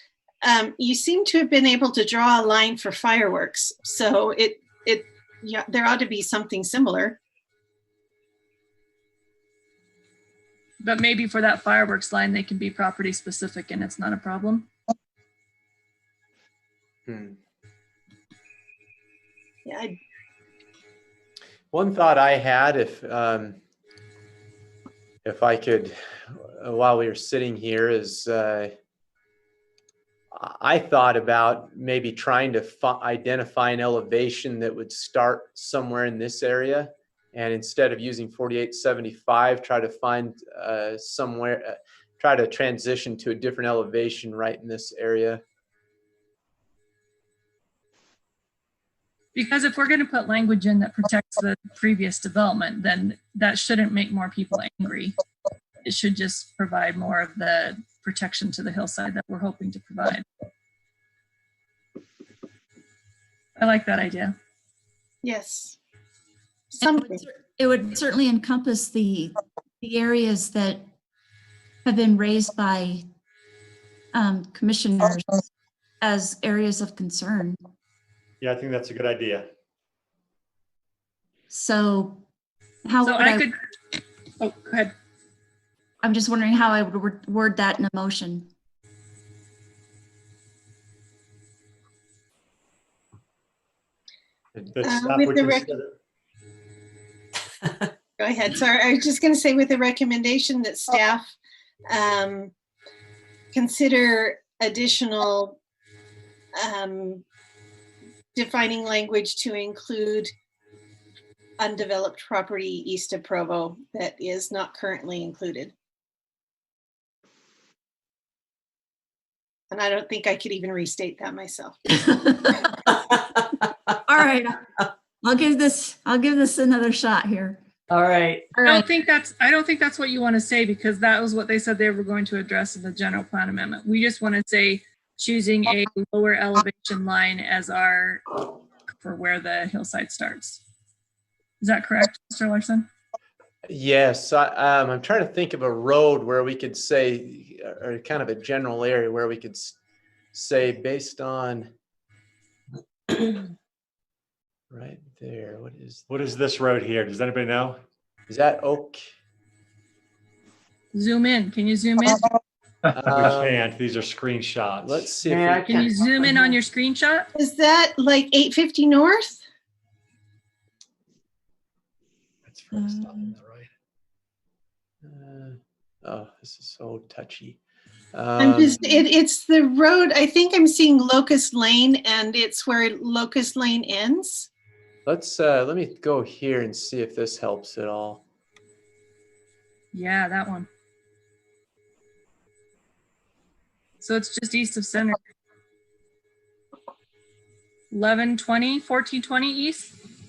um, you seem to have been able to draw a line for fireworks, so it it yeah, there ought to be something similar. But maybe for that fireworks line, they can be property specific and it's not a problem. Hmm. Yeah, I- One thought I had, if um, if I could, uh, while we were sitting here, is uh, I I thought about maybe trying to fi- identify an elevation that would start somewhere in this area, and instead of using 4875, try to find uh, somewhere, uh, try to transition to a different elevation right in this area. Because if we're going to put language in that protects the previous development, then that shouldn't make more people angry. It should just provide more of the protection to the hillside that we're hoping to provide. I like that idea. yes. It would Something. cer- It would certainly encompass the, the areas that have been raised by um, commissioners as areas of concern. Yeah, I think that's a good idea. So how So would I I, could, oh, go ahead. I'm just wondering how I would word- word that in a motion. That Uh, staff with would the rec- consider- Go ahead. Sorry, I was just going to say with the recommendation that staff um, consider additional um, defining language to include undeveloped property east of Provo that is not currently included. And I don't think I could even restate that myself. All right, I'll give this, I'll give this another shot here. All right. All I don't right, think that's, I don't think that's what you want to say because that was what they said they were going to address in the general plan amendment. We just want to say choosing a lower elevation line as our, for where the hillside starts. Is that correct, Mr. Larson? Yes, I, um, I'm trying to think of a road where we could say, or kind of a general area where we could s- say based on right there, what is, What is this road here? Does anybody know? is that oak? Zoom in. Can you zoom in? We Um, can't. These are screenshots. Let's see. Yeah, I if we- Can you zoom in on your screenshot? Is that like 850 North? That's from um, stopping that, right? uh, Oh, this is so touchy. I'm Um, just, it, it's the road, I think I'm seeing Locust Lane and it's where Locust Lane ends. Let's, uh, let me go here and see if this helps at all. Yeah, that one. So it's just east of center. 1120, 1420 east?